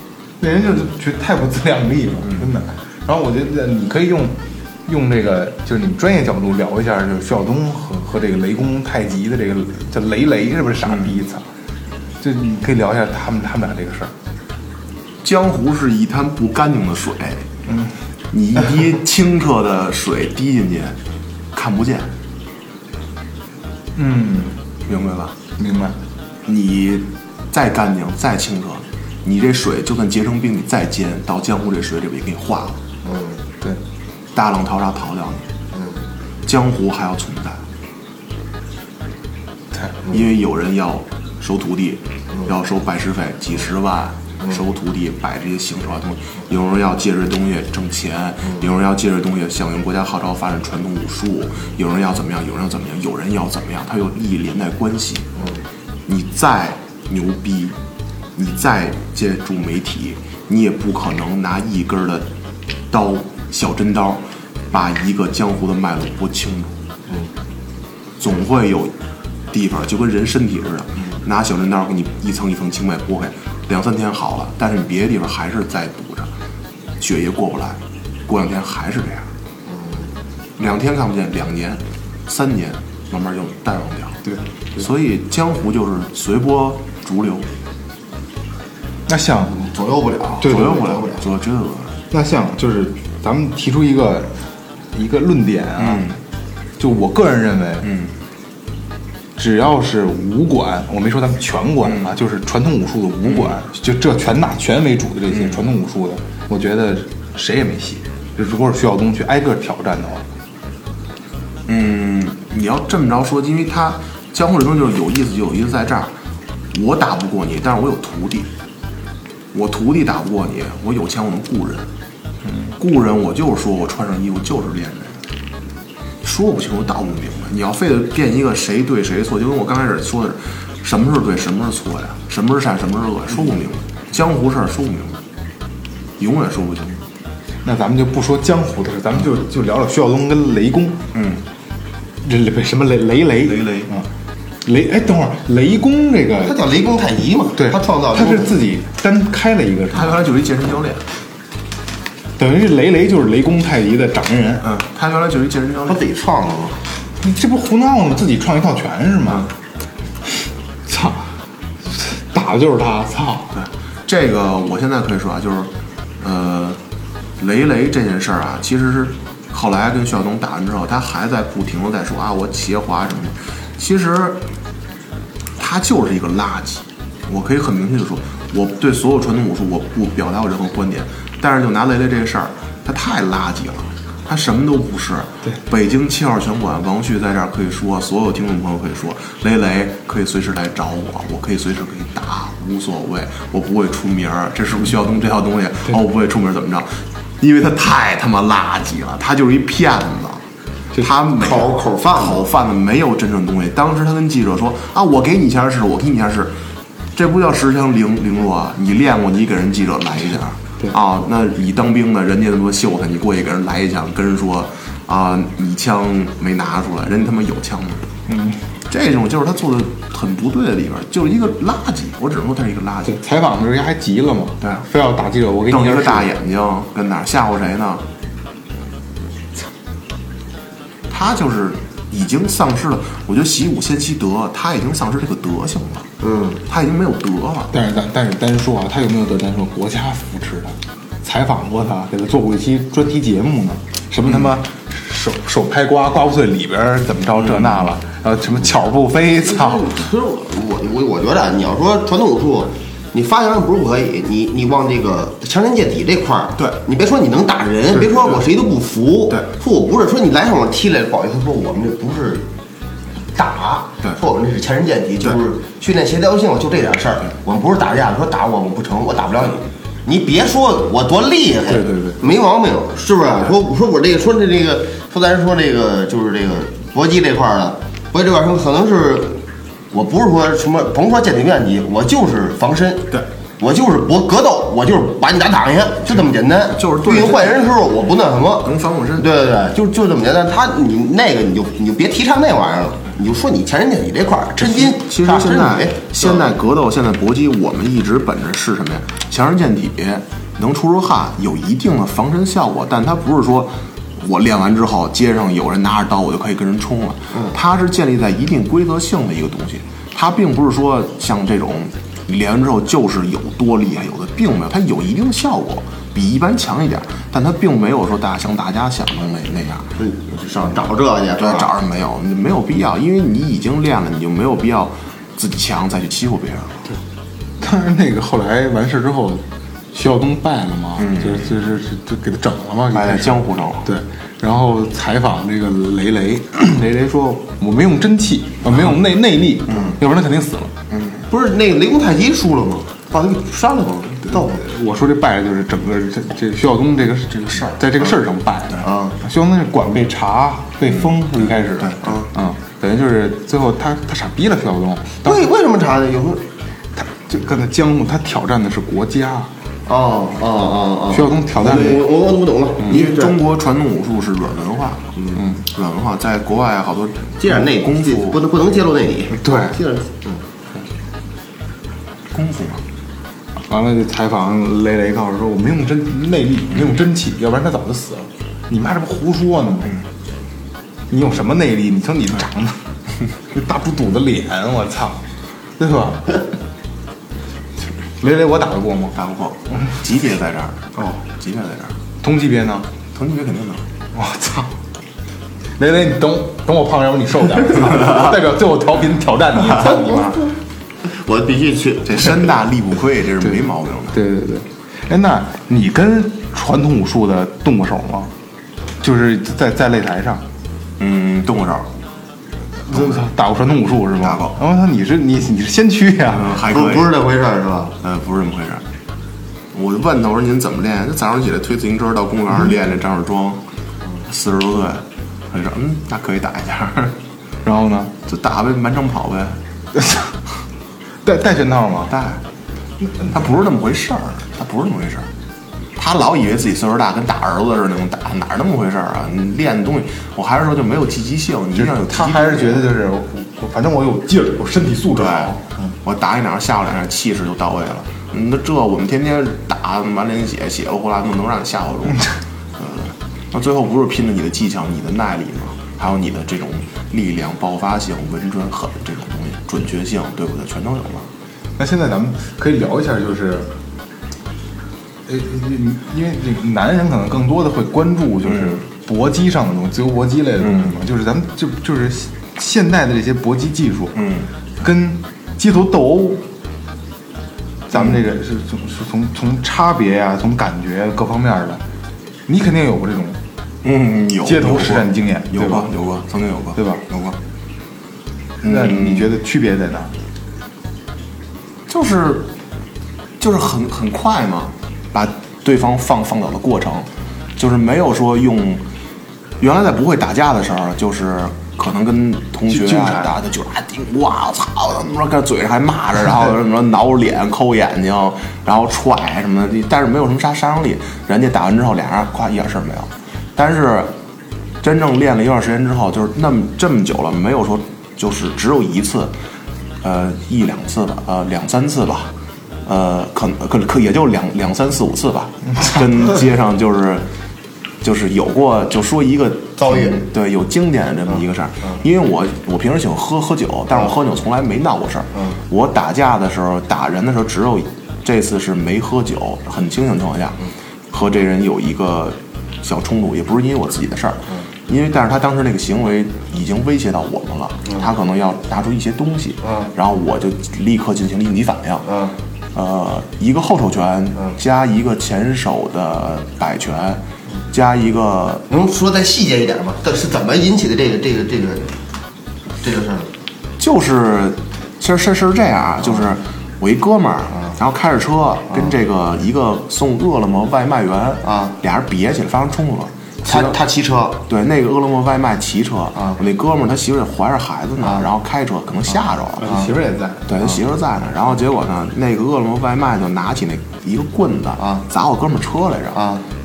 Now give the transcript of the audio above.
那人就是觉得太不自量力了，真的。然后我觉得你可以用用这个，就是你们专业角度聊一下，就是徐晓东和和这个雷公太极的这个叫雷雷是不是傻逼？操、就你可以聊一下他们他们俩这个事儿。江湖是一滩不干净的水，嗯，你一滴清澈的水滴进去，看不见，嗯，明白吧？明白。你再干净再清澈，你这水就算结成冰，你再煎到江湖这水里边也给你化了，嗯，对，大浪淘沙淘不了你，嗯，江湖还要存在，太嗯因为有人要收徒弟，要收拜师费几十万。收徒弟摆这些形式化的东西，有人要借这东西挣钱，有人要借这东西响应国家号召发展传统武术，有人要怎么样，有人要怎么样，有人要怎么样，它有利益连带关系。你再牛逼，你再借助媒体，你也不可能拿一根儿的刀小针刀把一个江湖的脉络拨清楚。总会有地方，就跟人身体似的，拿小针刀给你一层一层清脉拨开，两三天好了，但是你别的地方还是在堵着，血液过不来，过两天还是这样，两天看不见，两年、三年，慢慢就淡忘掉。对。所以江湖就是随波逐流，那像左右不了，对左右对不左右了不了，。左右绝对左右不了。那像就是咱们提出一个一个论点啊，嗯就我个人认为，嗯，只要是武馆，我没说咱们拳馆嗯啊，就是传统武术的武馆，就这拳打拳为主的这些嗯传统武术的，我觉得谁也没戏。就如果是徐晓东去挨个挑战的话，嗯，你要这么着说，因为他江湖里边就是有意思，就有意思在这儿，我打不过你，但是我有徒弟，我徒弟打不过你，我有钱我能雇人，雇人我就是说我穿上衣服就是练这个，说不清楚道不明白，你要非得变一个谁对谁错，就跟我刚开始说的是，什么是对，什么是错呀，什么是善，什么是恶，说不明白，江湖事儿说不明白，永远说不清楚。那咱们就不说江湖的事，咱们就就聊聊徐晓东跟雷公，嗯，这雷什么雷雷雷雷雷啊，雷哎，等会儿雷公这个他叫雷公太极嘛，对他创造他雷是公自己单开了一个，他原来就是一健身教练，等于是雷雷就是雷公太极的掌门人，嗯，他原来就是一健身教他练自。己创的嘛。你这不胡闹吗？自己创一套拳是吗？操，打的就是他，操！对，这个我现在可以说啊，就是，呃，雷雷这件事儿啊，其实是后来跟徐晓东打完之后，他还在不停的在说啊，我企业化什么的。其实他就是一个垃圾，我可以很明确的说，我对所有传统武术我不表达我任何观点，但是就拿雷雷这个事儿，他太垃圾了。他什么都不是。对，北京七号拳馆，王旭在这儿可以说，所有听众朋友可以说，雷雷可以随时来找我，我可以随时可以打，无所谓，我不会出名儿。这是不是徐晓东这套东西？哦，我不会出名儿怎么着？因为他太他妈垃圾了，他就是一骗子。他没口口贩子口贩子没有真正东西。当时他跟记者说啊，我给你一下试，我给你一下试，这不叫十强零零落啊！你练过，你给人记者来一下啊。那你当兵的，人家他妈秀才，你过去给人来一枪，跟人说啊，你枪没拿出来，人家他妈有枪吗？嗯，这种就是他做的很不对的地方，就是一个垃圾。我只能说他是一个垃圾对，。采访的时候人家还急了嘛，对啊非要打记者，我给你一瞪一下个试大眼睛跟哪儿吓唬谁呢？他就是已经丧失了。我觉得习武先习德，他已经丧失这个德性了。嗯，他已经没有德了。但是但但是单说啊，他有没有得单说？国家扶持的，采访过他，给他做过一期专题节目呢。什么他妈手手拍瓜瓜不碎里边儿怎么着这那了，然后什么巧不飞，操！其实我我我我觉得啊，你要说传统武术，你发扬不是不可以，你你往这个强身健体这块儿，对你别说你能打人，别说我谁都不服，对说我不是说你来上我踢来，不好意思说我们这不是打，对说我们这是强身健体，就对是训练协调性，就这点事儿，我们不是打架，说打我我不成，我打不了你。你别说我多厉害，对对对没毛病，是不是？说说我这个说这这个说咱说这个就是这个搏击这块儿的，搏击这块儿可能是我不是说什么，甭说健体面积，我就是防身，对，我就是搏格斗，我就是把你打躺下，就这么简单。就是对对应坏人的时候，我不那什么，能防我身对对对，就就这么简单。他你那个你就你就别提倡那玩意儿了，你就说你前人家你这块儿真金，其实杀现真在哎理现在格斗，现在搏击，我们一直本着是什么呀？强身健体，能出出汗，有一定的防身效果，但它不是说我练完之后街上有人拿着刀我就可以跟人冲了，它是建立在一定规则性的一个东西，它并不是说像这种你练完之后就是有多厉害，有的并没有，它有一定的效果，比一般强一点，但它并没有说大家像大家想的那那样。对我就上找这去，对是吧，找人没有，没有必要，因为你已经练了，你就没有必要自己强再去欺负别人了。但是那个后来完事之后，徐晓东败了嘛，就是就是就给他整了嘛，哎给他江湖上了对，然后采访这个雷雷， 雷雷说我没用真气，我没用内内力，要不然他肯定死了。不是那个雷公太极输了吗？把他给杀了吗？到吗？我说这败就是整个这这徐晓东这个这个事儿，在这个事儿上败的啊。徐晓东是管被查被封一开始，啊啊，等于就是最后他他傻逼了徐晓东，当为为什么查的？有时候他就跟他江湖他挑战的是国家，哦哦哦哦，徐晓东挑战的我我我我懂了，因为中国传统武术是软文化，嗯，软文化在国外好多接点内功夫不能不能揭露内里。对接点功夫嘛，完了就采访雷雷告诉说我没用真内力，没用真气，要不然他早就死了。你妈这不胡说呢吗？你有什么内力？你瞧你长得， 那大猪肚子脸，我操，对吧？雷雷我打得过吗？打不过，级别在这儿，哦，级别在这儿，同级别呢？同级别肯定能。我操！雷雷，你等等我胖点，要不你瘦点，操 代表最后调频挑战你，操你妈！我必须去。这山大力不亏，这是没毛病的。对对对，哎，那你跟传统武术的动过手吗？就是在在擂台上。嗯，动过手，打过传统武术是吗？打过然后他你是你你是先驱呀、嗯，还不可以，不是，这回事儿是吧？呃，不是这么回事儿。我就问他，我说您怎么练？就早上起来推自行车到公园嗯儿练这张世庄，四十多岁，他就说嗯，那可以打一下，然后 呢，就打呗，满场跑呗，戴戴拳套吗？带。他不是那么回事儿，他不是那么回事儿。他老以为自己岁数大，跟打儿子似的那种打，哪儿那么回事儿啊？你练的东西，我还是说就没有积极性，你一定要有积极他还是觉得就是我我反正我有劲儿，我身体素质对好。，我打你两下，吓唬两下，气势就到位了。那这我们天天打满脸血，血了呼啦，能能让你吓唬 住吗？嗯，那最后不是拼了你的技巧、你的耐力吗？还有你的这种力量、爆发性、稳准狠这种东西，准确性，对不对？全都有了。那现在咱们可以聊一下，就是，呃，你因为这男人可能更多的会关注就是搏击上的东西，自由搏击类的东西嘛，就是咱们就就是现代的这些搏击技术，嗯，跟街头斗殴。咱们这个是从是从从差别呀、从感觉各方面的，你肯定有过这种嗯，有街头实战经验有对吧过，有过，曾经有过，对吧有过。那你觉得区别在哪？就是就是很很快嘛，把对方放放倒的过程，就是没有说用原来在不会打架的时候，就是可能跟同学纠啊缠打的就是啊，顶我操，怎么着，跟嘴上还骂着，然后什么挠脸、抠眼睛，然后踹什么的，但是没有什么杀杀伤力。人家打完之后，俩人夸一点事儿没有，但是真正练了一段时间之后，就是那么这么久了，没有说就是只有一次，呃，一两次吧，呃，两三次吧，呃，可可可也就两两三四五次吧，跟街上就是就是有过，就说一个遭遇。嗯对，有经典的这么一个事儿。因为我我平时喜欢喝喝酒，但是我喝酒从来没闹过事儿。嗯我打架的时候打人的时候，只有这次是没喝酒，很清醒的情况下，嗯和这人有一个小冲突，也不是因为我自己的事儿。嗯因为，但是他当时那个行为已经威胁到我们了，嗯他可能要拿出一些东西，然后我就立刻进行了应急反应，嗯呃，一个后手拳嗯加一个前手的摆拳，加一个能说再细节一点吗？这是怎么引起的这个这个这个这个事儿？就是，其实是是这样嗯啊，就是我一哥们儿，然后开着车跟这个一个送饿了么外卖员嗯啊，俩人别起来发生冲突了。他骑到他骑车，对那个饿了么外卖骑车嗯啊，我那哥们儿他媳妇儿也怀着孩子呢，然后开车可能吓着了，嗯啊媳妇儿也在，对他媳妇儿在呢，然后结果呢，那个饿了么外卖就拿起那一个棍子啊砸我哥们儿车来着啊，